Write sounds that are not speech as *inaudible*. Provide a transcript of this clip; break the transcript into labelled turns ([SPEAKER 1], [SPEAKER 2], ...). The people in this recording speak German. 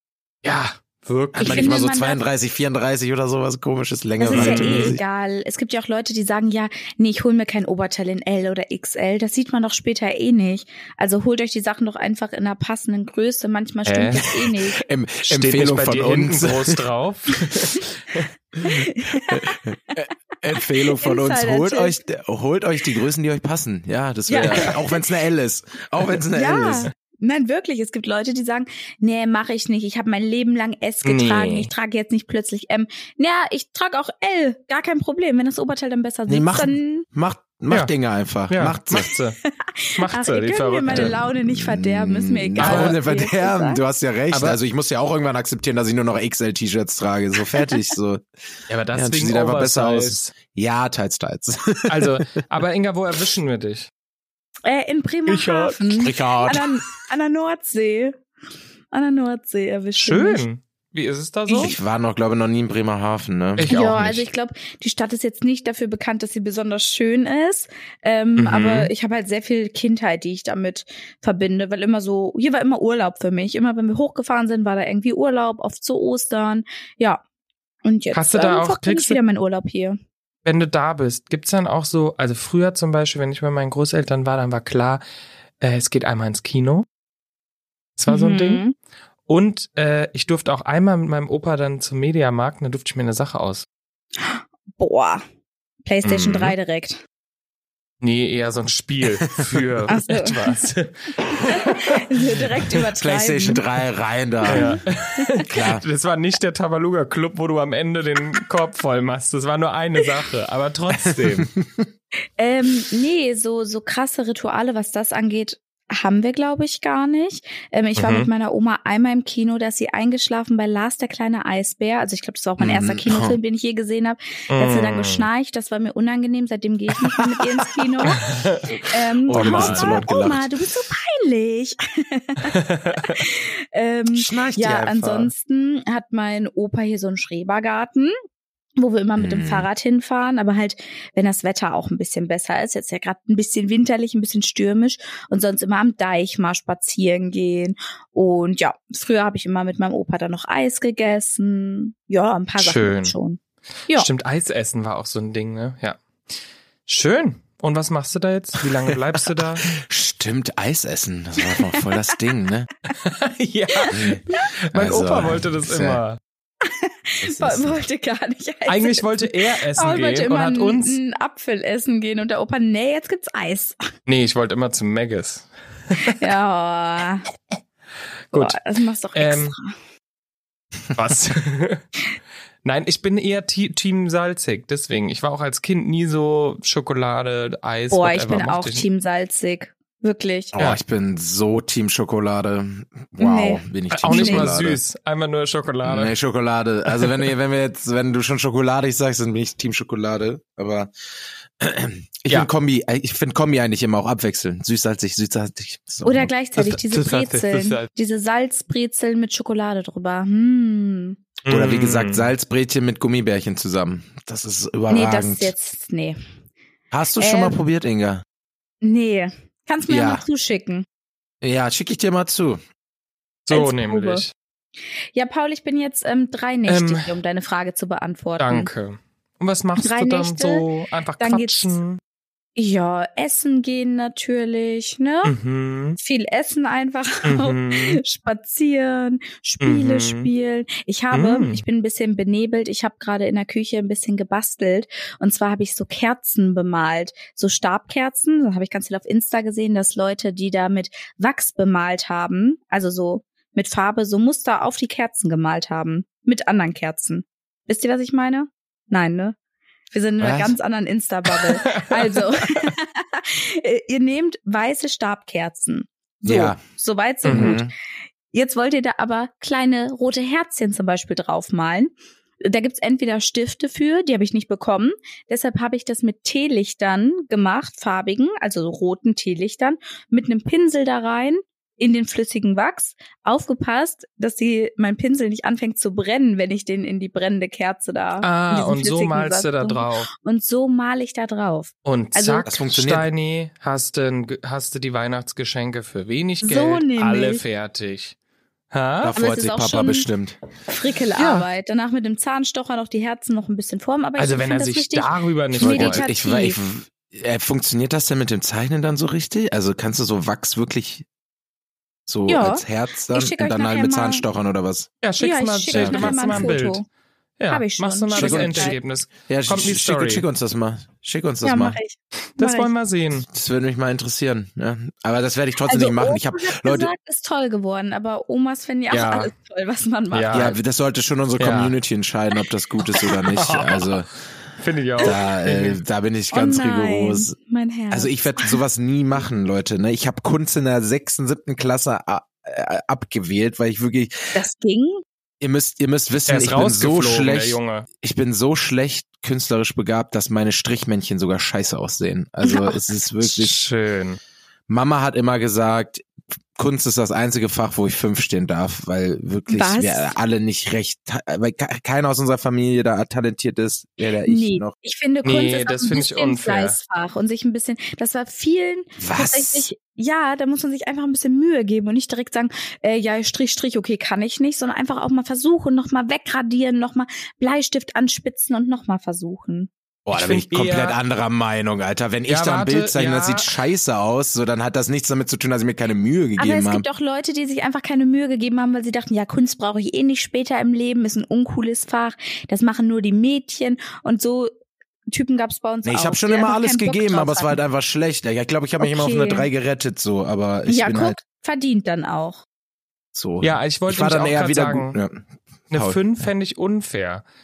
[SPEAKER 1] Ja, wirklich.
[SPEAKER 2] Hat man
[SPEAKER 3] Ich
[SPEAKER 2] nicht mal
[SPEAKER 3] finde,
[SPEAKER 2] so
[SPEAKER 3] man darf-
[SPEAKER 2] 32, 34 oder sowas komisches,
[SPEAKER 3] Das
[SPEAKER 2] längere
[SPEAKER 3] ist ja
[SPEAKER 2] Seite
[SPEAKER 3] eh
[SPEAKER 1] Mhm.
[SPEAKER 2] mäßig?
[SPEAKER 3] egal. Es gibt ja auch Leute, die sagen, ja, nee, ich hole mir kein Oberteil in L oder XL. Das sieht man doch später eh nicht. Also holt euch die Sachen doch einfach in einer passenden Größe. Manchmal stimmt
[SPEAKER 1] Hä?
[SPEAKER 3] das eh
[SPEAKER 1] *laughs*
[SPEAKER 3] nicht.
[SPEAKER 2] Em
[SPEAKER 1] Steht
[SPEAKER 2] Empfehlung
[SPEAKER 1] nicht bei
[SPEAKER 2] von
[SPEAKER 1] dir hinten *laughs*
[SPEAKER 2] uns.
[SPEAKER 1] groß drauf.
[SPEAKER 2] *laughs* Empfehlung von uns.
[SPEAKER 3] Insider-Tipp.
[SPEAKER 2] Holt euch, holt euch die Größen, die euch passen. Ja, das wäre, auch wenn es eine L ist. Auch wenn es eine L ist.
[SPEAKER 3] Ja. Nein, wirklich. Es gibt Leute, die sagen, nee, mache ich nicht. Ich habe mein Leben lang S getragen.
[SPEAKER 1] Nee.
[SPEAKER 3] Ich trage jetzt nicht plötzlich M. Ja, ich trage auch L. Gar kein Problem. Wenn das Oberteil dann besser sitzt,
[SPEAKER 2] Nee, mach,
[SPEAKER 3] dann...
[SPEAKER 2] macht, macht
[SPEAKER 1] Ja.
[SPEAKER 2] Dinge einfach.
[SPEAKER 1] Ja,
[SPEAKER 2] Macht sie.
[SPEAKER 1] macht sie. Macht
[SPEAKER 3] Ach,
[SPEAKER 1] sie,
[SPEAKER 3] ihr
[SPEAKER 1] die
[SPEAKER 3] könnt mir meine
[SPEAKER 1] Verrückte.
[SPEAKER 3] Laune nicht verderben. Ist mir egal.
[SPEAKER 2] Warum
[SPEAKER 3] was
[SPEAKER 2] denn
[SPEAKER 3] ihr jetzt
[SPEAKER 2] Mm, verderben?
[SPEAKER 3] sagt.
[SPEAKER 2] Du hast ja recht.
[SPEAKER 1] Aber-
[SPEAKER 2] also ich muss ja auch irgendwann akzeptieren, dass ich nur noch XL-T-Shirts trage. So fertig,
[SPEAKER 3] *laughs*
[SPEAKER 2] so.
[SPEAKER 1] Ja, aber
[SPEAKER 2] das
[SPEAKER 1] deswegen
[SPEAKER 2] sieht einfach besser
[SPEAKER 1] Oversize.
[SPEAKER 2] Ja, teils, teils.
[SPEAKER 1] Also, aber Inga, wo erwischen wir dich?
[SPEAKER 3] Äh, in Bremerhaven.
[SPEAKER 2] Richard.
[SPEAKER 3] an, der, an der Nordsee. An der Nordsee erwischt. mich.
[SPEAKER 1] Schön. Wie ist es da so?
[SPEAKER 2] Ich war noch, glaube ich, noch nie in Bremerhaven, ne?
[SPEAKER 1] Ich
[SPEAKER 3] ja,
[SPEAKER 1] auch nicht.
[SPEAKER 3] also ich glaube, die Stadt ist jetzt nicht dafür bekannt, dass sie besonders schön ist. Ähm,
[SPEAKER 1] Mhm.
[SPEAKER 3] Aber ich habe halt sehr viel Kindheit, die ich damit verbinde, weil immer so, hier war immer Urlaub für mich. Immer wenn wir hochgefahren sind, war da irgendwie Urlaub, oft zu Ostern. Ja. Und jetzt
[SPEAKER 1] Hast du da
[SPEAKER 3] ähm,
[SPEAKER 1] auch-
[SPEAKER 3] verbinde ich
[SPEAKER 1] kriegst du-
[SPEAKER 3] wieder meinen Urlaub hier.
[SPEAKER 1] wenn du da bist, gibt's dann auch so, also früher zum Beispiel, wenn ich bei meinen Großeltern war, dann war klar, äh, es geht einmal ins Kino. Das war so ein
[SPEAKER 3] Mhm.
[SPEAKER 1] Ding. Und äh, ich durfte auch einmal mit meinem Opa dann zum Mediamarkt, und da durfte ich mir eine Sache aus.
[SPEAKER 3] Boah. PlayStation
[SPEAKER 1] Mhm.
[SPEAKER 3] 3 direkt. *laughs*
[SPEAKER 1] Nee, eher so ein Spiel für
[SPEAKER 3] Ach so.
[SPEAKER 1] *laughs* etwas.
[SPEAKER 3] direkt übertreiben.
[SPEAKER 2] PlayStation 3 rein da.
[SPEAKER 1] Ah Ja.
[SPEAKER 2] Klar.
[SPEAKER 1] Das war nicht der Tabaluga Club, wo du am Ende den Korb voll machst. Das war nur eine Sache, aber trotzdem.
[SPEAKER 3] *laughs* Ähm, nee, so, so krasse Rituale, was das angeht, haben wir, glaube ich, gar nicht. Ähm, ich war
[SPEAKER 1] Mhm.
[SPEAKER 3] mit meiner Oma einmal im Kino, da ist sie eingeschlafen bei Lars der kleine Eisbär. Also ich glaube, das war auch mein
[SPEAKER 2] Mhm.
[SPEAKER 3] erster Kinofilm, den ich je gesehen habe. Da ist sie dann
[SPEAKER 1] Mm.
[SPEAKER 3] geschnarcht, das war mir unangenehm, seitdem gehe ich nicht mehr mit ihr ins
[SPEAKER 2] *laughs*
[SPEAKER 3] Kino. Ähm,
[SPEAKER 2] Oh, du hast zu laut gelacht.
[SPEAKER 3] Oma, du bist so
[SPEAKER 2] *laughs*
[SPEAKER 3] peinlich. ähm,
[SPEAKER 2] Schnarcht ihr
[SPEAKER 3] ja,
[SPEAKER 2] einfach.
[SPEAKER 3] ansonsten hat mein Opa hier so einen Schrebergarten, wo wir immer mit dem
[SPEAKER 2] Mhm.
[SPEAKER 3] Fahrrad hinfahren, aber halt, wenn das Wetter auch ein bisschen besser ist, jetzt ja gerade ein bisschen winterlich, ein bisschen stürmisch und sonst immer am Deich mal spazieren gehen. Und ja, früher habe ich immer mit meinem Opa dann noch Eis gegessen. Ja, ein paar Sachen
[SPEAKER 1] Schön.
[SPEAKER 3] gibt's schon. Ja.
[SPEAKER 1] Stimmt, Eis essen war auch so ein Ding, ne? Ja. Schön. Und was machst du da jetzt? Wie lange bleibst du
[SPEAKER 3] *laughs*
[SPEAKER 1] da?
[SPEAKER 2] Stimmt, Eis essen. Das
[SPEAKER 1] *laughs*
[SPEAKER 2] war doch voll das Ding, ne?
[SPEAKER 1] ja,
[SPEAKER 2] Mhm.
[SPEAKER 1] *laughs* mein
[SPEAKER 2] Also,
[SPEAKER 1] Opa wollte das
[SPEAKER 2] ist ja-
[SPEAKER 1] immer.
[SPEAKER 2] Es ist-
[SPEAKER 3] wollte gar nicht. essen.
[SPEAKER 1] *laughs* Eigentlich
[SPEAKER 3] *laughs*
[SPEAKER 1] wollte er essen
[SPEAKER 3] Paul wollte
[SPEAKER 1] gehen und
[SPEAKER 3] immer
[SPEAKER 1] hat
[SPEAKER 3] einen,
[SPEAKER 1] uns.
[SPEAKER 3] einen Apfel essen gehen und der Opa, nee, jetzt gibt's
[SPEAKER 1] *laughs*
[SPEAKER 3] Eis.
[SPEAKER 1] Nee, ich wollte immer zu Maggis.
[SPEAKER 3] Ja.
[SPEAKER 1] Gut.
[SPEAKER 3] Boah, das machst du doch
[SPEAKER 1] Ähm,
[SPEAKER 3] extra.
[SPEAKER 1] Was? *laughs* Nein, ich bin eher Ti- Team salzig, deswegen. Ich war auch als Kind nie so Schokolade, Eis.
[SPEAKER 3] Boah,
[SPEAKER 1] whatever,
[SPEAKER 3] ich bin
[SPEAKER 1] mochte
[SPEAKER 3] auch
[SPEAKER 1] nicht.
[SPEAKER 3] Team salzig. Wirklich.
[SPEAKER 2] Oh,
[SPEAKER 1] Ja.
[SPEAKER 2] ich bin so Team Schokolade. Wow, bin ich Team
[SPEAKER 1] Auch nicht mal
[SPEAKER 2] Schokolade.
[SPEAKER 1] süß, einfach nur Schokolade.
[SPEAKER 2] Nee, Schokolade. Also wenn, wir- wenn wir jetzt, wenn du schon schokoladig sagst, dann bin ich Team Schokolade. Aber *clears throat* ich
[SPEAKER 1] Ja.
[SPEAKER 2] bin Kombi, äh, ich finde Kombi eigentlich immer auch abwechseln. Süß-salzig, süß-salzig. So.
[SPEAKER 3] Oder gleichzeitig
[SPEAKER 1] Das-
[SPEAKER 3] diese
[SPEAKER 1] das heißt, das halt
[SPEAKER 3] Brezeln.
[SPEAKER 1] heißt-
[SPEAKER 3] Diese Salzbrezeln mit Schokolade drüber. Hm.
[SPEAKER 2] Oder wie
[SPEAKER 1] Mm.
[SPEAKER 2] gesagt, Salzbrezeln mit Gummibärchen zusammen. Das ist
[SPEAKER 3] Nee,
[SPEAKER 2] überragend.
[SPEAKER 3] das ist jetzt. Nee.
[SPEAKER 2] Hast du schon
[SPEAKER 3] Ähm,
[SPEAKER 2] mal probiert, Inga?
[SPEAKER 3] Nee. Kannst mir ja.
[SPEAKER 2] Ja.
[SPEAKER 3] mal zuschicken.
[SPEAKER 2] Ja, schicke ich dir mal zu.
[SPEAKER 1] So
[SPEAKER 3] als
[SPEAKER 1] nämlich.
[SPEAKER 3] Ja, Paul, ich bin jetzt ähm, dreinnächtig,
[SPEAKER 1] Ähm,
[SPEAKER 3] um deine Frage zu beantworten.
[SPEAKER 1] Danke. Und was machst
[SPEAKER 3] Drei
[SPEAKER 1] du dann
[SPEAKER 3] Nächte,
[SPEAKER 1] so? Einfach
[SPEAKER 3] dann geht's-
[SPEAKER 1] quatschen.
[SPEAKER 3] Ja, essen gehen natürlich, ne? *laughs*
[SPEAKER 1] Mhm.
[SPEAKER 3] Viel essen einfach *laughs* auch.
[SPEAKER 1] Mhm.
[SPEAKER 3] spazieren, Spiele
[SPEAKER 1] Mhm.
[SPEAKER 3] spielen. Ich habe,
[SPEAKER 1] Mhm.
[SPEAKER 3] ich bin ein bisschen benebelt, ich habe gerade in der Küche ein bisschen gebastelt und zwar habe ich so Kerzen bemalt, so Stabkerzen, da habe ich ganz viel auf Insta gesehen, dass Leute, die da mit Wachs bemalt haben, also so mit Farbe so Muster auf die Kerzen gemalt haben, mit anderen Kerzen. Wisst ihr, was ich meine? Nein, ne? Wir sind in einer
[SPEAKER 2] Was?
[SPEAKER 3] ganz anderen
[SPEAKER 2] *laughs*
[SPEAKER 3] Insta-Bubble. Also, *laughs* ihr nehmt weiße Stabkerzen. So,
[SPEAKER 2] Ja.
[SPEAKER 3] Soweit so gut.
[SPEAKER 2] Mhm.
[SPEAKER 3] Jetzt wollt ihr da aber kleine rote Herzchen zum Beispiel draufmalen. Da gibt's entweder Stifte für, die habe ich nicht bekommen. Deshalb habe ich das mit Teelichtern gemacht, farbigen, also so roten Teelichtern, mit einem Pinsel da rein in den flüssigen Wachs. Aufgepasst, dass die, mein Pinsel nicht anfängt zu brennen, wenn ich den in die brennende Kerze da. in
[SPEAKER 1] Ah,
[SPEAKER 3] diesen
[SPEAKER 1] und so
[SPEAKER 3] flüssigen
[SPEAKER 1] malst du
[SPEAKER 3] Saft
[SPEAKER 1] da
[SPEAKER 3] drin-
[SPEAKER 1] drauf.
[SPEAKER 3] Und so male ich da drauf.
[SPEAKER 1] Und
[SPEAKER 3] ne? Also-
[SPEAKER 1] zack,
[SPEAKER 2] Das funktioniert.
[SPEAKER 1] Steini, hast du, ein Ge- hast du die Weihnachtsgeschenke für wenig
[SPEAKER 3] So
[SPEAKER 1] Geld,
[SPEAKER 3] nämlich.
[SPEAKER 1] alle fertig. Ha?
[SPEAKER 2] Da
[SPEAKER 3] es
[SPEAKER 2] freut
[SPEAKER 3] ist
[SPEAKER 2] sich
[SPEAKER 3] auch
[SPEAKER 2] Papa
[SPEAKER 3] schon-
[SPEAKER 2] bestimmt.
[SPEAKER 3] Frickelarbeit. Danach mit dem Zahnstocher noch die Herzen noch ein bisschen formen. Aber
[SPEAKER 1] Also
[SPEAKER 3] ich
[SPEAKER 1] wenn
[SPEAKER 3] find
[SPEAKER 1] er
[SPEAKER 3] das
[SPEAKER 1] sich
[SPEAKER 3] richtig,
[SPEAKER 1] darüber nicht
[SPEAKER 2] Ich wollte
[SPEAKER 1] freut.
[SPEAKER 3] Meditativ.
[SPEAKER 2] gerade- ich, war- ich, äh, funktioniert das denn mit dem Zeichnen dann so richtig? Also kannst du so Wachs wirklich so
[SPEAKER 3] Ja.
[SPEAKER 2] als Herz dann
[SPEAKER 3] Ich schick
[SPEAKER 2] und
[SPEAKER 3] euch
[SPEAKER 2] dann halt
[SPEAKER 3] nachher
[SPEAKER 2] mit
[SPEAKER 3] mal-
[SPEAKER 2] Zahnstochern oder was?
[SPEAKER 1] Ja, schick's
[SPEAKER 3] Ja, ich
[SPEAKER 1] mal,
[SPEAKER 3] schick
[SPEAKER 1] schick,
[SPEAKER 2] nachher
[SPEAKER 1] machst
[SPEAKER 3] mal
[SPEAKER 1] du mal
[SPEAKER 3] ein
[SPEAKER 1] ein Bild.
[SPEAKER 3] Foto.
[SPEAKER 1] Ja,
[SPEAKER 3] Hab ich schon.
[SPEAKER 1] machst du mal
[SPEAKER 3] Schick
[SPEAKER 1] das
[SPEAKER 2] uns-
[SPEAKER 1] Endergebnis.
[SPEAKER 2] Ja,
[SPEAKER 1] Kommt die
[SPEAKER 2] schick,
[SPEAKER 1] Story.
[SPEAKER 2] schick, schick uns das mal. Schick uns das
[SPEAKER 3] ja,
[SPEAKER 2] mal.
[SPEAKER 3] mach ich.
[SPEAKER 1] Das
[SPEAKER 3] Mach
[SPEAKER 1] wollen
[SPEAKER 3] ich.
[SPEAKER 1] wir sehen.
[SPEAKER 2] Das würde mich mal interessieren. Ja. Aber das werde ich trotzdem also nicht machen. Ich habe
[SPEAKER 3] Also Oma hat
[SPEAKER 2] Leute,
[SPEAKER 3] gesagt, ist toll geworden, aber Omas finden ja auch
[SPEAKER 1] Ja.
[SPEAKER 3] alles toll, was man macht.
[SPEAKER 1] Ja.
[SPEAKER 2] ja, das sollte schon unsere
[SPEAKER 1] Ja.
[SPEAKER 2] Community entscheiden, ob das gut ist oder
[SPEAKER 1] *laughs*
[SPEAKER 2] nicht. Also
[SPEAKER 1] Finde ich auch.
[SPEAKER 2] da,
[SPEAKER 3] *laughs*
[SPEAKER 2] äh, da bin ich ganz
[SPEAKER 3] oh nein,
[SPEAKER 2] rigoros.
[SPEAKER 3] Mein Herz.
[SPEAKER 2] Also ich werde sowas nie machen, Leute. Ne? Ich habe Kunst in der sechsten, siebten Klasse a- äh, abgewählt, weil ich wirklich,
[SPEAKER 3] das ging.
[SPEAKER 2] ihr müsst, ihr müsst wissen,
[SPEAKER 1] er ist
[SPEAKER 2] ich bin so
[SPEAKER 1] rausgeflogen, der
[SPEAKER 2] schlecht,
[SPEAKER 1] Junge.
[SPEAKER 2] ich bin so schlecht künstlerisch begabt, dass meine Strichmännchen sogar scheiße aussehen.
[SPEAKER 3] *laughs*
[SPEAKER 2] Also es ist wirklich.
[SPEAKER 1] Schön.
[SPEAKER 2] Mama hat immer gesagt, Kunst ist das einzige Fach, wo ich fünf stehen darf, weil wirklich
[SPEAKER 3] Was?
[SPEAKER 2] wir alle nicht recht, weil ke- keiner aus unserer Familie da talentiert ist, weder ich
[SPEAKER 3] nee,
[SPEAKER 2] noch.
[SPEAKER 3] ich finde Kunst
[SPEAKER 1] Nee,
[SPEAKER 3] ist auch
[SPEAKER 1] das
[SPEAKER 3] ein
[SPEAKER 1] finde ich
[SPEAKER 3] bisschen
[SPEAKER 1] unfair.
[SPEAKER 3] Fleißfach und sich ein bisschen, das war vielen
[SPEAKER 2] Was?
[SPEAKER 3] tatsächlich, ja, da muss man sich einfach ein bisschen Mühe geben und nicht direkt sagen, äh, ja, Strich, Strich, okay, kann ich nicht, sondern einfach auch mal versuchen, nochmal wegradieren, nochmal Bleistift anspitzen und nochmal versuchen.
[SPEAKER 2] Boah,
[SPEAKER 1] Ich
[SPEAKER 2] da bin ich
[SPEAKER 1] find eher-
[SPEAKER 2] komplett anderer Meinung, Alter. Wenn ich
[SPEAKER 1] Ja,
[SPEAKER 2] da ein
[SPEAKER 1] warte,
[SPEAKER 2] Bild zeichne, das
[SPEAKER 1] ja.
[SPEAKER 2] sieht scheiße aus, so dann hat das nichts damit zu tun, dass ich mir keine Mühe
[SPEAKER 3] Aber es
[SPEAKER 2] gegeben habe.
[SPEAKER 3] gibt auch Leute, die sich einfach keine Mühe gegeben haben, weil sie dachten, ja, Kunst brauche ich eh nicht später im Leben, ist ein uncooles Fach, das machen nur die Mädchen und so Typen gab es bei uns
[SPEAKER 2] Nee,
[SPEAKER 3] auch.
[SPEAKER 2] ich habe schon
[SPEAKER 3] die
[SPEAKER 2] immer
[SPEAKER 3] einfach
[SPEAKER 2] alles
[SPEAKER 3] keinen Bock
[SPEAKER 2] gegeben,
[SPEAKER 3] drauf
[SPEAKER 2] aber es war halt
[SPEAKER 3] hatten.
[SPEAKER 2] einfach schlecht. Ja, Ich glaube, ich habe mich immer auf
[SPEAKER 3] Okay.
[SPEAKER 2] eine 3 gerettet, so, aber ich
[SPEAKER 3] Ja,
[SPEAKER 2] bin
[SPEAKER 3] guck,
[SPEAKER 2] halt
[SPEAKER 3] verdient dann auch.
[SPEAKER 2] so.
[SPEAKER 1] Ja, ich wollte
[SPEAKER 2] ich war
[SPEAKER 1] mich
[SPEAKER 2] dann
[SPEAKER 1] auch
[SPEAKER 2] eher
[SPEAKER 1] gerade
[SPEAKER 2] wieder
[SPEAKER 1] sagen,
[SPEAKER 2] gut. Ja.
[SPEAKER 1] eine
[SPEAKER 2] Paul.
[SPEAKER 1] 5 fände ich unfair.